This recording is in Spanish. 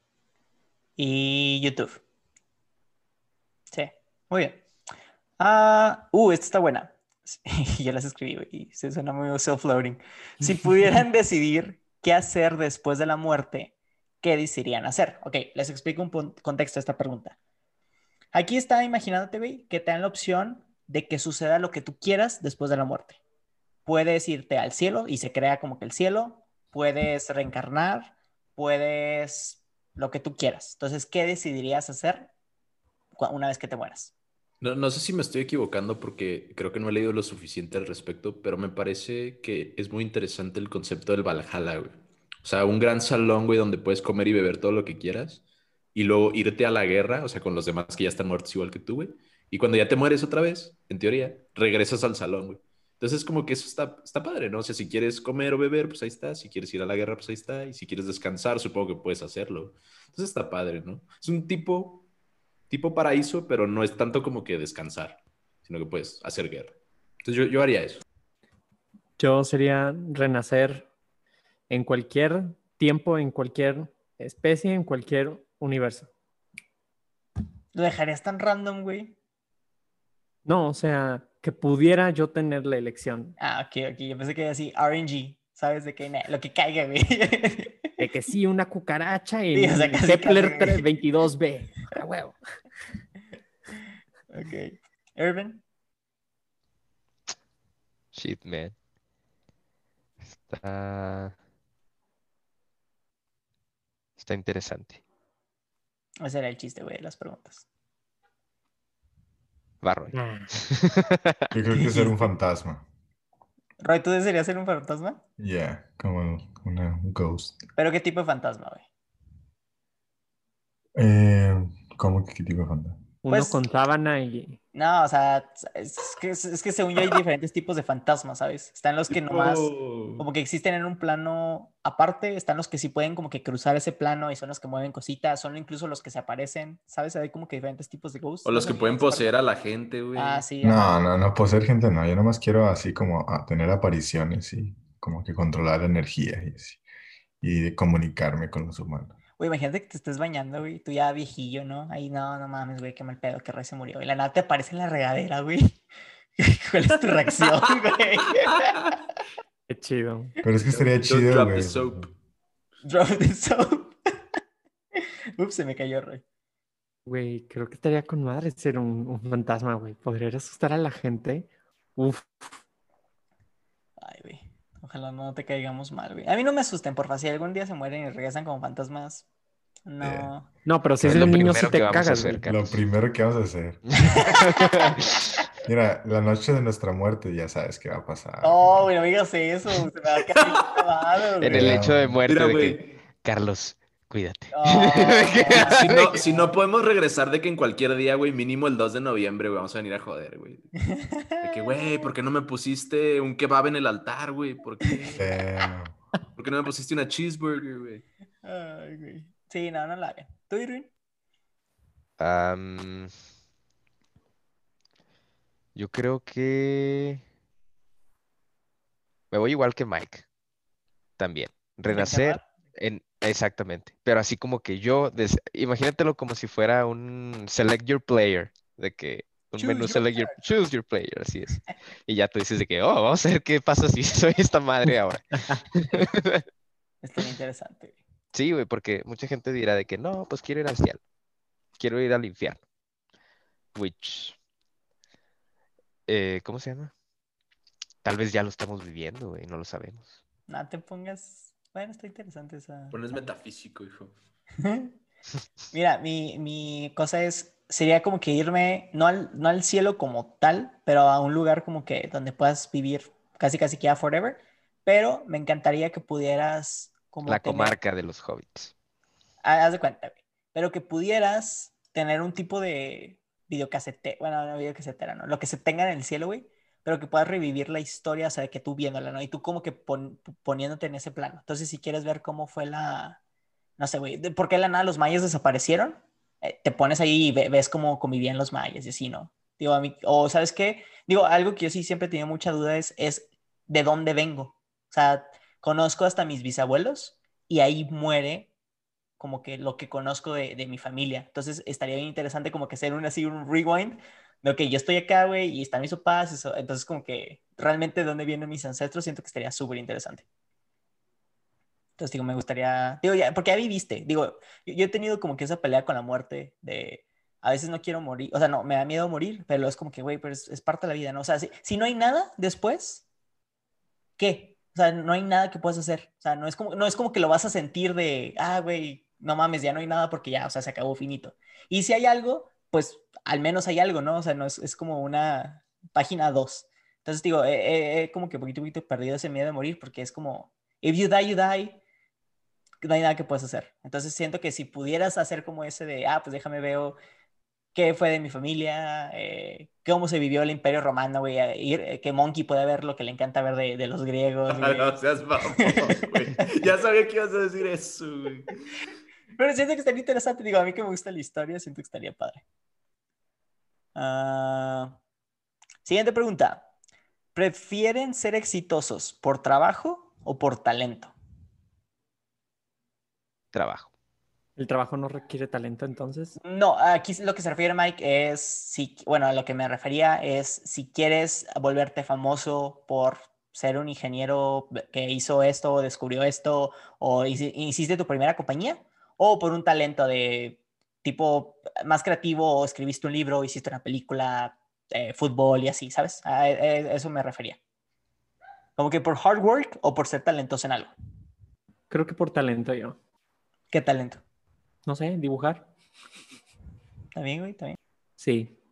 y YouTube. Sí, muy bien. Ah, uh, esta está buena. Yo las escribí güey, y se suena muy self-loading. Si pudieran decidir qué hacer después de la muerte, ¿qué decidirían hacer? Ok, les explico un pon- contexto a esta pregunta. Aquí está imaginándote, güey, que te dan la opción de que suceda lo que tú quieras después de la muerte. Puedes irte al cielo y se crea como que el cielo, puedes reencarnar, puedes lo que tú quieras. Entonces, ¿qué decidirías hacer cua- una vez que te mueras? No, no sé si me estoy equivocando porque creo que no he leído lo suficiente al respecto, pero me parece que es muy interesante el concepto del Valhalla, güey. O sea, un gran salón, güey, donde puedes comer y beber todo lo que quieras y luego irte a la guerra, o sea, con los demás que ya están muertos igual que tú, güey. Y cuando ya te mueres otra vez, en teoría, regresas al salón, güey. Entonces, como que eso está, está padre, ¿no? O sea, si quieres comer o beber, pues ahí está. Si quieres ir a la guerra, pues ahí está. Y si quieres descansar, supongo que puedes hacerlo. Entonces está padre, ¿no? Es un tipo tipo paraíso, pero no es tanto como que descansar, sino que puedes hacer guerra. Entonces yo, yo haría eso. Yo sería renacer en cualquier tiempo, en cualquier especie, en cualquier universo. ¿Lo dejarías tan random, güey? No, o sea, que pudiera yo tener la elección. Ah, ok, ok. Yo pensé que era así, RNG, ¿sabes? De que nah, lo que caiga, güey. De que sí, una cucaracha en Sí, o sea, el casi, Kepler casi, güey. 22b. A huevo. ok. Irvin, Shit, man. Está. Está interesante. ese era el chiste, güey, de las preguntas. Va, Roy. Ah, Yo creo que ser un fantasma. Roy, ¿tú desearías ser un fantasma? Yeah, como una, un ghost. ¿Pero qué tipo de fantasma, güey? Eh, ¿cómo que qué tipo de fantasma? Uno Pues- con sábana y. No, o sea, es que, es que según yo hay diferentes tipos de fantasmas, ¿sabes? Están los que nomás Oh. como que existen en un plano aparte, están los que sí pueden como que cruzar ese plano y son los que mueven cositas, son incluso los que se aparecen, ¿sabes? Hay como que diferentes tipos de ghosts. O los no que sé, pueden es parte- poseer a la gente, güey. Ah, sí. ajá. No, no, no, poseer gente no. Yo nomás quiero así como a tener apariciones y como que controlar la energía y así. Y comunicarme con los humanos. Güey, imagínate que te estés bañando, güey, tú ya viejillo, ¿no? Ahí, no, no mames, güey, qué mal pedo, que rey se murió. Y la nada te aparece en la regadera, güey. ¿Cuál es tu reacción, güey? Qué chido. Pero es que estaría Don't chido, drop the güey. soap. Drop the soap. Ups, se me cayó, Roy. Güey, creo que estaría con madre ser un, un fantasma, güey. Podría asustar a la gente. Uf. Ay, güey. Ojalá no te caigamos mal, güey. A mí no me asusten, porfa. Si algún día se mueren y regresan como fantasmas, no. No, pero si Es es de lo un niño, primero sí que te vamos a cagas, hacer, güey. Carlos. Lo primero que vamos a hacer. Mira, la noche de nuestra muerte ya sabes qué va a pasar. No, güey, no me digas eso. Se me va a caer clavado, En güey. el hecho de Mira, muerte Mira, de güey. que, Carlos, cuídate. No, Si no, si no podemos regresar de que en cualquier día, güey, mínimo el 2 de noviembre, güey, vamos a venir a joder, güey. De que, Eh. güey, ¿por qué no me pusiste un kebab en el altar, güey? ¿Por qué? Damn. ¿Por qué no me pusiste una cheeseburger, güey? Ay, güey. Sí, no, no la hagan. ¿Tú, Irwin? Am, yo creo que me voy igual que Mike. También. Renacer en exactamente. Pero así como que yo, des- imagínatelo como si fuera un select your player, de que un Choose menú your select your choose your player, así es. Y ya tú dices de que, oh, vamos a ver qué pasa si soy esta madre ahora. Estaría interesante. güey. Sí, güey, porque mucha gente dirá de que no, pues quiero ir al cielo. Quiero ir al infierno. Which. eh, ¿cómo se llama? Tal vez ya lo estamos viviendo, güey, no lo sabemos. No te pongas. Bueno, está interesante esa. Pones metafísico, hijo. Mira, mi, mi cosa es, sería como que irme, no al, no al cielo como tal, pero a un lugar como que donde puedas vivir casi casi que ya forever, pero me encantaría que pudieras como La tener- comarca de los hobbits. Ah, Haz de cuenta, güey. Pero que pudieras tener un tipo de videocasete, bueno, no videocasetera, no, lo que se tenga en el cielo, güey, pero que puedas revivir la historia, o sea, de que tú viéndola, ¿no? Y tú como que pon- poniéndote en ese plano. Entonces, si quieres ver cómo fue la, no sé, güey, de por qué de la nada los mayas desaparecieron, eh, te pones ahí y ve- ves cómo convivían los mayas y así, ¿no? Digo, a mí, o sabes qué, digo, algo que yo sí siempre he tenido mucha duda es, es de dónde vengo. O sea, conozco hasta mis bisabuelos y ahí muere como que lo que conozco de, de mi familia. Entonces estaría bien interesante como que hacer un así un rewind de que yo estoy acá, güey, y están mis papás, eso. entonces como que realmente de dónde vienen mis ancestros, siento que estaría súper interesante. Entonces digo, me gustaría, digo, ya, porque ya viviste, digo, yo, yo he tenido como que esa pelea con la muerte de... A veces no quiero morir, o sea, no, me da miedo morir, pero es como que, güey, pero es, es parte de la vida, ¿no? O sea, si- si no hay nada después, ¿qué? O sea, no hay nada que puedas hacer. O sea, no es como, no es como que lo vas a sentir de, ah, güey, no mames, ya no hay nada porque ya, o sea, se acabó finito. Y si hay algo, pues al menos hay algo, ¿no? O sea, no es, es como una página 2. Entonces digo, he, he- he como que poquito a poquito perdido ese miedo de morir porque es como, if you die, you die, no hay nada que puedas hacer. Entonces siento que si pudieras hacer como ese de, ah, pues déjame veo qué fue de mi familia, eh, cómo se vivió el imperio romano, güey, a ir- eh, que Monkey puede ver lo que le encanta ver de, de los griegos. güey. No seas mamón, güey. Ya sabía que ibas a decir eso, güey. Pero siento que estaría interesante. Digo, a mí que me gusta la historia, siento que estaría padre. Ah, siguiente pregunta. ¿Prefieren ser exitosos por trabajo o por talento? Trabajo. ¿El trabajo no requiere talento entonces? No, aquí lo que se refiere Mike es, si, bueno, a lo que me refería es si quieres volverte famoso por ser un ingeniero que hizo esto, o descubrió esto, o hici- hiciste tu primera compañía, o por un talento de tipo más creativo, o escribiste un libro, hiciste una película, eh, fútbol y así, ¿sabes? A e- e- eso me refería. Como que por hard work o por ser talentoso en algo. Creo que por talento yo. ¿Qué talento? No sé, dibujar. ¿Está bien, güey? ¿Está bien? Sí.